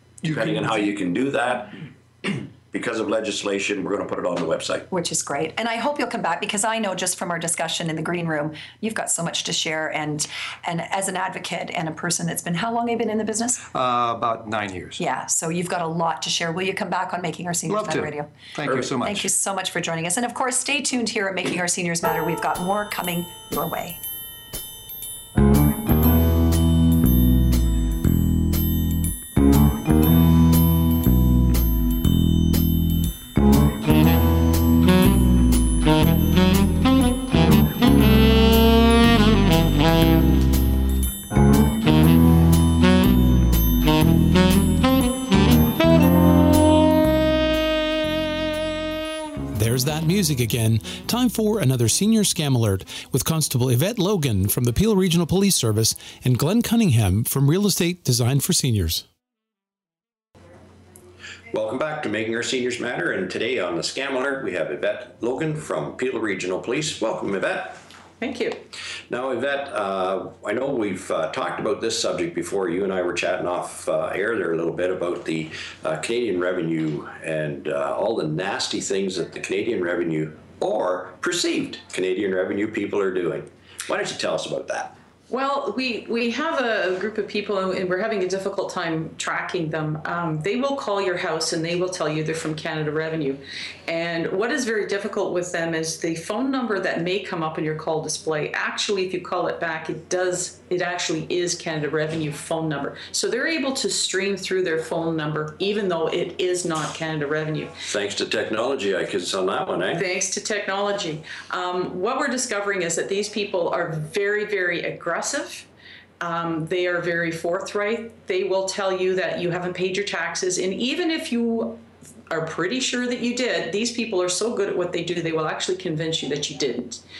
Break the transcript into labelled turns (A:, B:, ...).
A: depending
B: can-
A: on how you can do that. Because of legislation, we're going to put it on the website.
C: which is great. And I hope you'll come back because I know just from our discussion in the green room, you've got so much to share. And and as an advocate and a person that's been, how long have you been in the business?
B: Uh, about nine years.
C: Yeah, so you've got a lot to share. Will you come back on Making Our Seniors
B: Love
C: Matter
B: to.
C: Radio?
B: Thank you so much.
C: Thank you so much for joining us. And of course, stay tuned here at Making Our Seniors Matter. We've got more coming your way.
D: Music again. Time for another senior scam alert with Constable Yvette Logan from the Peel Regional Police Service and Glenn Cunningham from Real Estate Design for Seniors.
A: Welcome back to Making Our Seniors Matter, and today on the Scam Alert we have Yvette Logan from Peel Regional Police. Welcome, Yvette.
E: Thank you.
A: Now, Yvette, uh, I know we've uh, talked about this subject before. You and I were chatting off uh, air there a little bit about the uh, Canadian revenue and uh, all the nasty things that the Canadian revenue or perceived Canadian revenue people are doing. Why don't you tell us about that?
E: Well, we, we have a group of people and we're having a difficult time tracking them. Um, they will call your house and they will tell you they're from Canada Revenue. And what is very difficult with them is the phone number that may come up in your call display. Actually, if you call it back, it does, it actually is Canada Revenue phone number. So they're able to stream through their phone number even though it is not Canada Revenue.
A: Thanks to technology, I guess on that one, eh?
E: Thanks to technology. Um, what we're discovering is that these people are very, very aggressive. Um, they are very forthright. They will tell you that you haven't paid your taxes. And even if you are pretty sure that you did, these people are so good at what they do, they will actually convince you that you didn't.